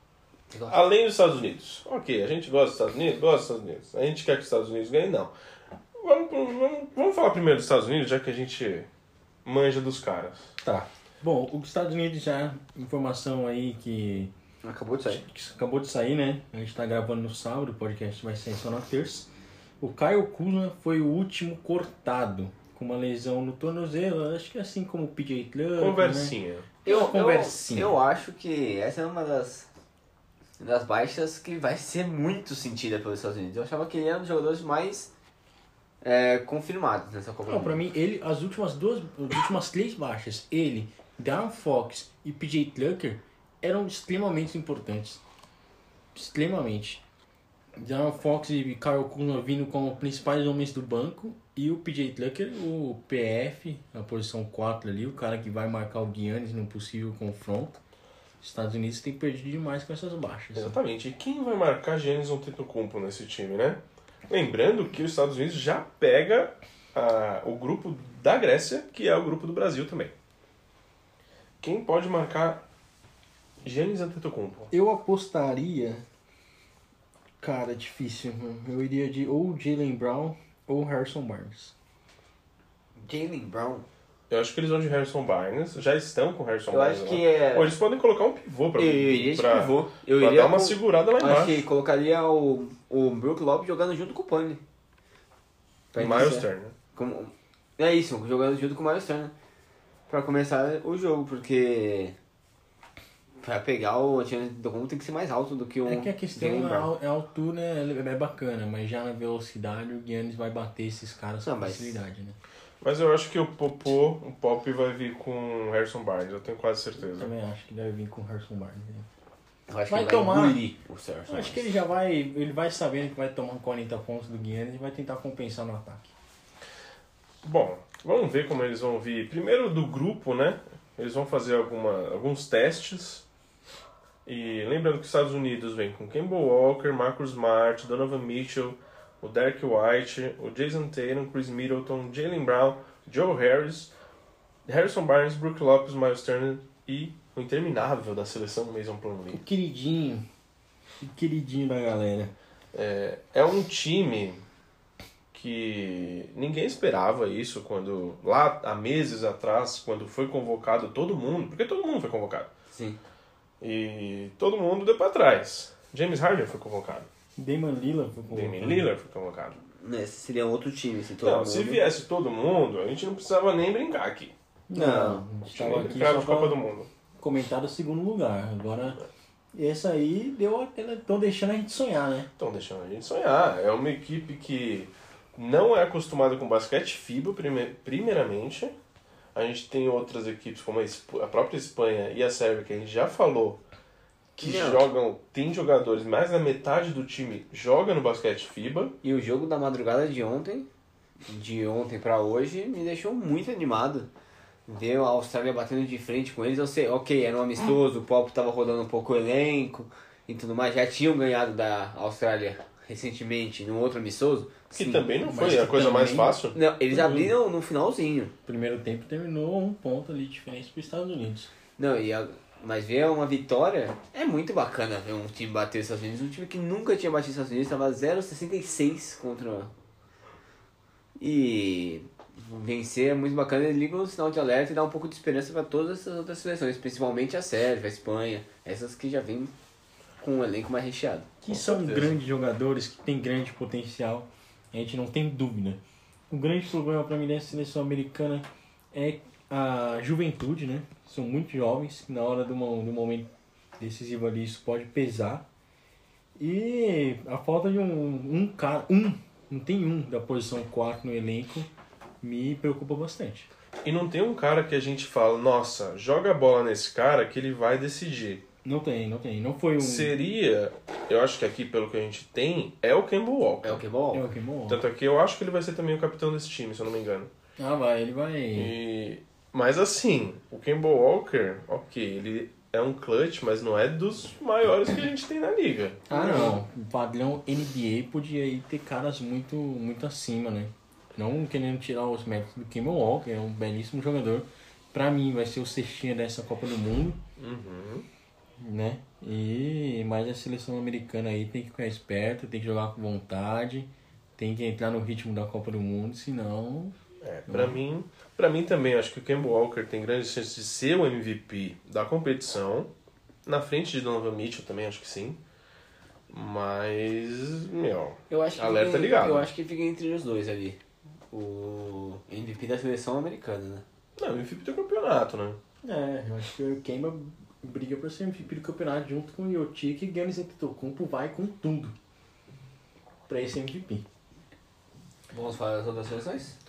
Além dos Estados Unidos. Ok, a gente gosta dos Estados Unidos, gosta dos Estados Unidos. A gente quer que os Estados Unidos ganhem, não. Vamos, vamos, vamos falar primeiro dos Estados Unidos, já que a gente manja dos caras. Tá. Bom, os Estados Unidos já, informação aí que, Acabou de sair. que acabou de sair, né? A gente tá gravando no sábado, o podcast vai sair só na terça. O Caio Kuzma foi o último cortado, com uma lesão no tornozelo, acho que assim como o PJ Club. Conversinha. assim. Uma conversinha. Eu, eu acho que essa é uma das das baixas que vai ser muito sentida pelos Estados Unidos. Eu achava que ele era um dos jogadores mais é, confirmados nessa Copa Não, do pra Mundo. mim, ele, as últimas duas, as últimas três baixas, ele, Darren Fox e PJ Tucker, eram extremamente importantes. Extremamente. Darren Fox e Kyle Kuzma vindo como principais homens do banco e o PJ Tucker, o PF, na posição 4 ali, o cara que vai marcar o Giannis num possível confronto. Os Estados Unidos tem perdido demais com essas baixas. Exatamente. E quem vai marcar Giannis Antetokounmpo nesse time, né? Lembrando que os Estados Unidos já pega ah, o grupo da Grécia, que é o grupo do Brasil também. Quem pode marcar Giannis Antetokounmpo? Eu apostaria. Cara, difícil, mano. Eu iria de ou Jalen Brown ou Harrison Barnes. Jalen Brown. Eu acho que eles vão de Harrison Barnes, já estão com Harrison Eu Barnes. acho lá. que é. Ou eles podem colocar um pivô um. pra, Eu iria de pra- pivô. Eu pra iria dar uma com- segurada lá eu Acho embaixo. que colocaria o, o Brook Lopes jogando junto com o Pane. Miles Turner. Como- É isso, jogando junto com o Miles Turner. Pra começar o jogo, porque. Pra pegar o Antônio do Combo tem que ser mais alto do que o. É que a questão Jalen é Brown. a, é a altura é, é bacana, mas já na velocidade o Giannis vai bater esses caras com Não, mas- facilidade, né? Mas eu acho que o Popô, o Pop vai vir com Harrison Barnes, eu tenho quase certeza. Também acho que deve vir com o Harrison Barnes. né? Eu acho Vai que ele tomar. vai engolir o Sérgio. Acho que ele já vai, ele vai sabendo que vai tomar 40 pontos do Giannis e vai tentar compensar no ataque. Bom, vamos ver como eles vão vir. Primeiro do grupo, né? Eles vão fazer alguma, alguns testes. E lembrando que os Estados Unidos vem com Kemba Walker, Marcus Smart, Donovan Mitchell, o Derek White, o Jason Tatum, Chris Middleton, Jalen Brown, Joe Harris, Harrison Barnes, Brook Lopes, Miles Turner e o interminável da seleção Mason O Plumlee. queridinho, o queridinho da galera. É, é um time que ninguém esperava isso quando lá há meses atrás, quando foi convocado todo mundo, porque todo mundo foi convocado. Sim. E todo mundo deu para trás. James Harden foi convocado. Damon Lillard foi colocado. Damian Lillard foi convocado. Né, seria outro time, se todo Não, mundo. se viesse todo mundo, a gente não precisava nem brincar aqui. Não, a gente Nem tava aqui brincar só de Copa pra do Mundo. comentar do segundo lugar. Agora, essa aí deu estão deixando a gente sonhar, né? Estão deixando a gente sonhar. É uma equipe que não é acostumada com basquete FIBA, prime- primeiramente. A gente tem outras equipes como a, Esp- a própria Espanha e a Sérvia, que a gente já falou, que Não. jogam, tem jogadores, mais da metade do time joga no basquete FIBA. E o jogo da madrugada de ontem, de ontem pra hoje, me deixou muito animado. Deu a Austrália batendo de frente com eles. Eu sei, ok, era um amistoso, o Pop tava rodando um pouco o elenco e tudo mais. Já tinham ganhado da Austrália recentemente num outro amistoso. Que Sim. também não Uhum. mas foi que a coisa mais também- fácil. Não, eles abriram no finalzinho. Primeiro tempo terminou um ponto ali de diferença para os Estados Unidos. Não, e a- mas ver uma vitória é muito bacana ver um time bater os Estados Unidos. Um time que nunca tinha batido os Estados Unidos, estava 0,66 contra. um. E vencer é muito bacana, ele liga um sinal de alerta e dá um pouco de esperança para todas essas outras seleções, principalmente a Sérvia, a Espanha, essas que já vêm com um elenco mais recheado. Que são certeza. grandes jogadores, que têm grande potencial. A gente não tem dúvida. O grande problema para mim dessa seleção americana é a juventude, né? São muito jovens, que na hora do, mo- do momento decisivo ali isso pode pesar. E a falta de um, um cara, um, não tem um da posição 4 no elenco, me preocupa bastante. E não tem um cara que a gente fala, nossa, joga a bola nesse cara que ele vai decidir. Não tem, não tem. Não foi um. Seria, eu acho que aqui pelo que a gente tem, é o Kemba Walker. É o que bom? É o que bom. Tanto é que eu acho que ele vai ser também o capitão desse time, se eu não me engano. Ah, vai, ele vai. E- mas assim, o Kemba Walker, ok, ele é um clutch, mas não é dos maiores que a gente tem na liga. Ah, não. O padrão NBA podia aí ter caras muito, muito acima, né? Não querendo tirar os méritos do Kemba Walker, é um belíssimo jogador. Pra mim, vai ser o cestinha dessa Copa do Mundo, né? E mas a seleção americana aí tem que ficar esperta, tem que jogar com vontade, tem que entrar no ritmo da Copa do Mundo, senão É, pra mim, para mim também, eu acho que o Kemba Walker tem grandes chances de ser o MVP da competição. Na frente de Donovan Mitchell também, acho que sim. Mas, meu, Eu acho que Alerta fica, ligado. Eu acho que fica entre os dois ali. O MVP da seleção americana, né? não, MVP do um campeonato, né? é, eu acho que o Kemba briga pra ser MVP do campeonato junto com o Yotik e Giannis Antetokounmpo vai com tudo pra esse MVP. Vamos falar das outras seleções?